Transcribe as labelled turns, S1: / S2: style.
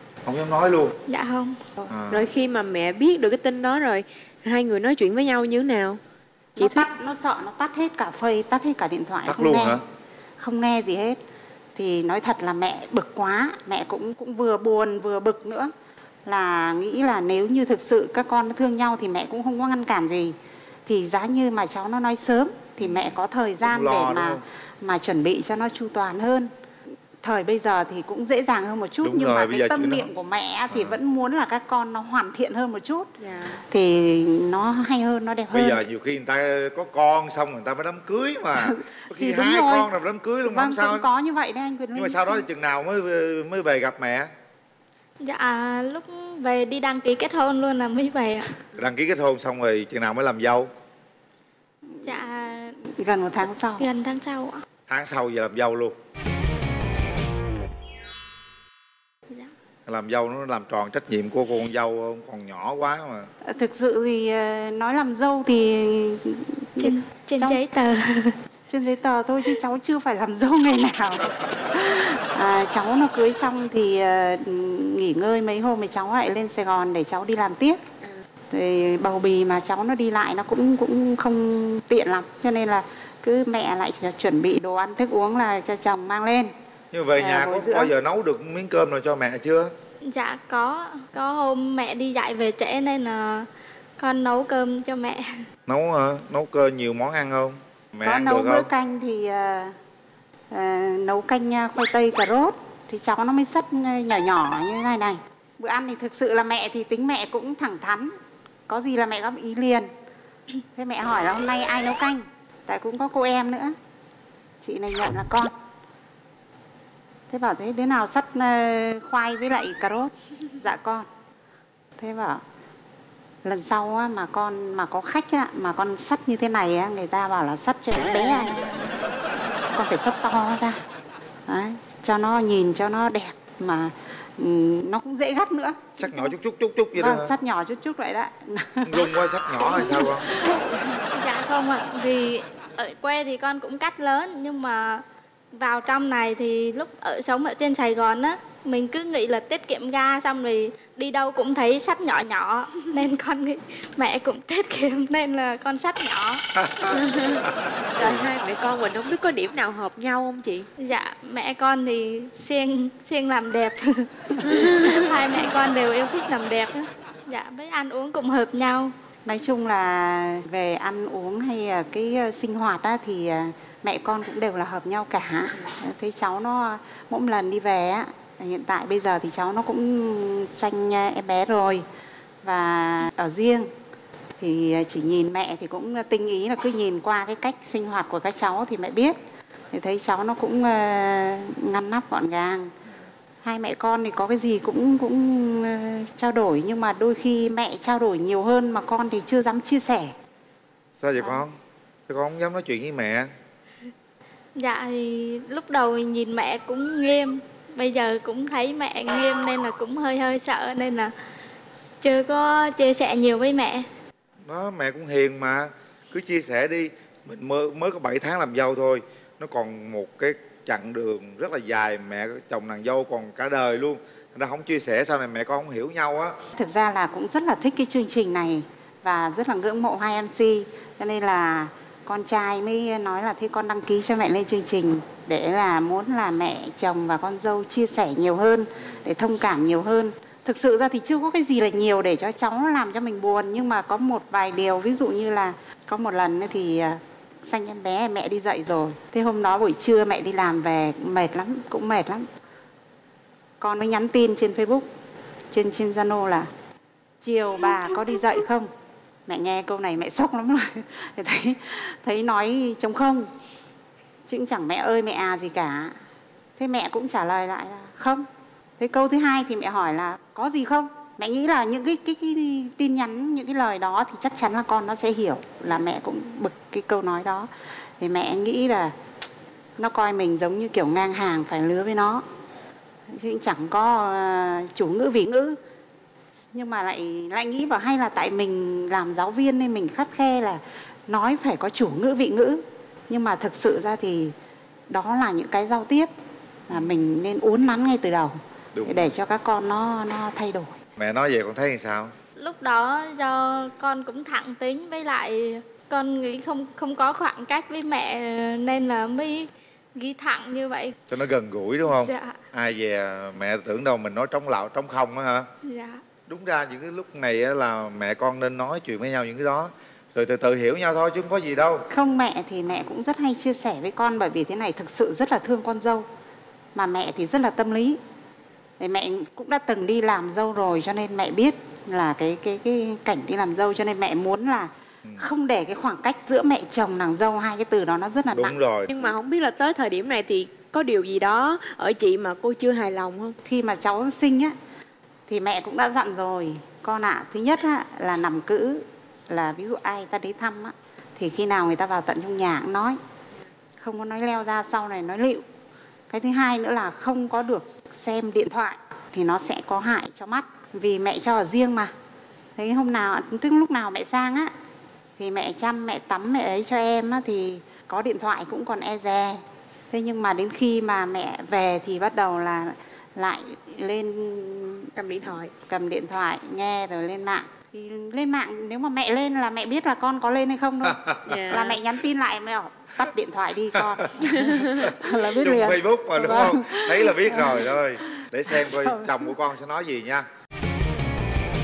S1: không dám nói luôn
S2: Dạ không.
S1: à.
S3: rồi khi mà mẹ biết được cái tin đó rồi hai người nói chuyện với nhau như thế nào chị
S4: Nó
S3: thuyết
S4: tắt, nó sợ nó tắt hết cả phây Tắt hết cả điện thoại
S1: Tắt
S4: không
S1: luôn
S4: nghe
S1: hả?
S4: Không nghe gì hết Thì nói thật là mẹ bực quá Mẹ cũng cũng vừa buồn vừa bực nữa Là nghĩ là nếu như thực sự các con nó thương nhau Thì mẹ cũng không có ngăn cản gì Thì giá như mà cháu nó nói sớm Thì mẹ có thời gian để mà mà chuẩn bị cho nó chu toàn hơn. Thời bây giờ thì cũng dễ dàng hơn một chút
S1: Đúng
S4: nhưng
S1: rồi,
S4: mà
S1: bây
S4: cái tâm
S1: chuyện nó-
S4: niệm của mẹ thì
S1: À.
S4: vẫn muốn là các con nó hoàn thiện hơn một chút.
S3: Dạ.
S4: Thì nó hay hơn nó đẹp hơn.
S1: bây giờ nhiều khi người ta có con xong người ta mới đám cưới mà. Có khi hai
S4: rồi.
S1: con là đám cưới luôn
S4: vâng
S1: không sao
S4: cũng có như vậy đấy anh Quyền Linh
S1: nhưng mà sau đó thì chừng nào mới mới về gặp mẹ?
S2: Dạ lúc về đi đăng ký kết hôn luôn là mới về ạ.
S1: đăng ký kết hôn xong rồi chừng nào mới làm dâu?
S2: Dạ
S4: gần một tháng sau
S2: gần tháng sau ạ.
S1: tháng sau giờ làm dâu luôn
S2: Dạ.
S1: làm dâu nó làm tròn trách nhiệm của cô con dâu không còn nhỏ quá mà
S4: thực sự thì ờ, nói làm dâu thì
S2: Trên trên
S4: Trong-
S2: giấy tờ.
S4: trên giấy tờ thôi chứ cháu chưa phải làm dâu ngày nào à, cháu nó cưới xong thì ờ, nghỉ ngơi mấy hôm thì cháu lại lên Sài Gòn để cháu đi làm tiếp thì bầu bì mà cháu nó đi lại nó cũng cũng không tiện lắm. Cho nên là cứ mẹ lại chuẩn bị đồ ăn thức uống là cho chồng mang lên.
S1: Mà về
S4: À,
S1: nhà có
S4: dưỡng.
S1: bao giờ nấu được miếng cơm nào cho mẹ chưa?
S2: Dạ có, có hôm mẹ đi dạy về trễ nên là con nấu cơm cho mẹ.
S1: Nấu hả nấu cơ nhiều món ăn không? Mẹ
S4: có
S1: ăn
S4: nấu
S1: được không?
S4: canh thì ờ, ờ, nấu canh ờ, khoai tây cà rốt. Thì cháu nó mới sắt nhỏ nhỏ như thế này này. Bữa ăn thì thực sự là mẹ thì tính mẹ cũng thẳng thắn có gì là mẹ góp ý liền. Thế mẹ hỏi là hôm nay ai nấu canh? Tại cũng có cô em nữa. Chị này nhận là con. Thế bảo thế đứa nào sắt ờ, khoai với lại cà rốt? Dạ con. Thế bảo lần sau á, mà con mà có khách á, mà con sắt như thế này á, người ta bảo là sắt cho bé ăn. con phải sắt to ra. Đấy, cho nó nhìn cho nó đẹp mà nó cũng dễ gắp nữa.
S1: Sắc nhỏ chút chút chút chút vậy đó
S4: vâng,
S1: hả?
S4: sắt nhỏ chút chút vậy đó.
S1: Rung quá sắc nhỏ hay sao con
S2: dạ không ạ thì ở quê thì con cũng cắt lớn nhưng mà vào trong này thì lúc ở sống ở trên Sài Gòn á mình cứ nghĩ là tiết kiệm ga xong rồi đi đâu cũng thấy sắt nhỏ nhỏ nên con nghĩ mẹ cũng tiết kiệm nên là con sắt nhỏ.
S3: Rồi hai mẹ con mình không biết có điểm nào hợp nhau không chị?
S2: Dạ mẹ con thì siêng siêng làm đẹp. Hai mẹ con đều yêu thích làm đẹp á. dạ với ăn uống cũng hợp nhau.
S4: Nói chung là về ăn uống hay là cái ờ, sinh hoạt á, thì ờ, mẹ con cũng đều là hợp nhau cả. Thấy cháu nó mỗi lần đi về á hiện tại bây giờ thì cháu nó cũng sanh ờ, em bé rồi. Và ở riêng. Thì ờ, chỉ nhìn mẹ thì cũng tinh ý là cứ nhìn qua cái cách sinh hoạt của các cháu thì mẹ biết. Thì thấy cháu nó cũng ờ, ngăn nắp gọn gàng. Hai mẹ con thì có cái gì cũng cũng trao đổi. Nhưng mà đôi khi mẹ trao đổi nhiều hơn mà con thì chưa dám chia sẻ.
S1: Sao vậy con? Sao con không dám nói chuyện với mẹ?
S2: Dạ thì lúc đầu nhìn mẹ cũng nghiêm Bây giờ cũng thấy mẹ nghiêm nên là cũng hơi hơi sợ Nên là chưa có chia sẻ nhiều với mẹ.
S1: Đó mẹ cũng hiền mà. Cứ chia sẻ đi. Mình mới mới có 7 tháng làm dâu thôi. Nó còn một cái chặng đường rất là dài. Mẹ chồng nàng dâu còn cả đời luôn. Ra không chia sẻ sau này mẹ con không hiểu nhau á.
S4: Thực ra là cũng rất là thích cái chương trình này và rất là ngưỡng mộ hai MC cho nên là con trai mới nói là thế con đăng ký cho mẹ lên chương trình để là muốn là mẹ, chồng và con dâu chia sẻ nhiều hơn, để thông cảm nhiều hơn. Thực sự ra thì chưa có cái gì là nhiều để cho cháu nó làm cho mình buồn, nhưng mà có một vài điều, ví dụ như là có một lần thì à, sanh em bé, mẹ đi dậy rồi. Thế hôm đó buổi trưa mẹ đi làm về, mệt lắm, cũng mệt lắm. Con mới nhắn tin trên Facebook, trên trên Zalo là chiều bà có đi dậy không? Mẹ nghe câu này mẹ sốc lắm rồi. Thấy thấy nói trống không. Chứ cũng chẳng mẹ ơi mẹ à gì cả. Thế mẹ cũng trả lời lại là không. Thế câu thứ hai thì mẹ hỏi là có gì không? Mẹ nghĩ là những cái, cái, cái tin nhắn những cái lời đó thì chắc chắn là con nó sẽ hiểu là mẹ cũng bực cái câu nói đó. Thì mẹ nghĩ là nó coi mình giống như kiểu ngang hàng phải lứa với nó. Chứ cũng chẳng có uh, chủ ngữ vị ngữ nhưng mà lại lại nghĩ bảo hay là tại mình làm giáo viên nên mình khắt khe là nói phải có chủ ngữ vị ngữ nhưng mà thực sự ra thì đó là những cái giao tiếp là mình nên uốn nắn ngay từ đầu
S1: Đúng.
S4: để cho các con nó nó thay đổi
S1: mẹ nói vậy con thấy làm sao
S2: Lúc đó do con cũng thẳng tính với lại con nghĩ không không có khoảng cách với mẹ nên là mới ghi thẳng như vậy.
S1: cho nó gần gũi đúng không
S2: Dạ,
S1: ai về mẹ tưởng đâu mình nói trống lạo trống không á hả
S2: dạ.
S1: Đúng ra những cái lúc này á là mẹ con nên nói chuyện với nhau những cái đó. Rồi từ từ hiểu nhau thôi chứ không có gì đâu.
S4: Không mẹ thì mẹ cũng rất hay chia sẻ với con bởi vì thế này thực sự rất là thương con dâu. Mà mẹ thì rất là tâm lý. Thì mẹ cũng đã từng đi làm dâu rồi cho nên mẹ biết là cái cái cái cảnh đi làm dâu cho nên mẹ muốn là không để cái khoảng cách giữa mẹ chồng nàng dâu hai cái từ đó nó rất là
S1: đúng
S4: nặng.
S1: rồi.
S3: Nhưng mà không biết là tới thời điểm này thì có điều gì đó ở chị mà cô chưa hài lòng không?
S4: Khi mà cháu sinh á thì mẹ cũng đã dặn rồi con ạ thứ nhất á, là nằm cữ là ví dụ ai ta đến thăm á thì khi nào người ta vào tận trong nhà cũng nói không có nói leo ra sau này nói lịu. Cái thứ hai nữa là không có được xem điện thoại thì nó sẽ có hại cho mắt vì mẹ cho ở riêng mà. Thế hôm nào tức lúc nào mẹ sang á thì mẹ chăm mẹ tắm mẹ ấy cho em á thì có điện thoại cũng còn e dè. Thế nhưng mà đến khi mà mẹ về thì bắt đầu là lại lên
S3: cầm điện thoại.
S4: Cầm điện thoại nghe rồi lên mạng. Thì lên mạng nếu mà mẹ lên là mẹ biết là con có lên hay không đâu
S3: Dạ.
S4: là mẹ nhắn tin lại mẹ bảo tắt điện thoại đi con. Là biết
S1: dùng
S4: liền.
S1: Facebook mà đúng
S4: Vâng.
S1: không thấy là biết rồi thôi. Để xem coi chồng của con sẽ nói gì nha.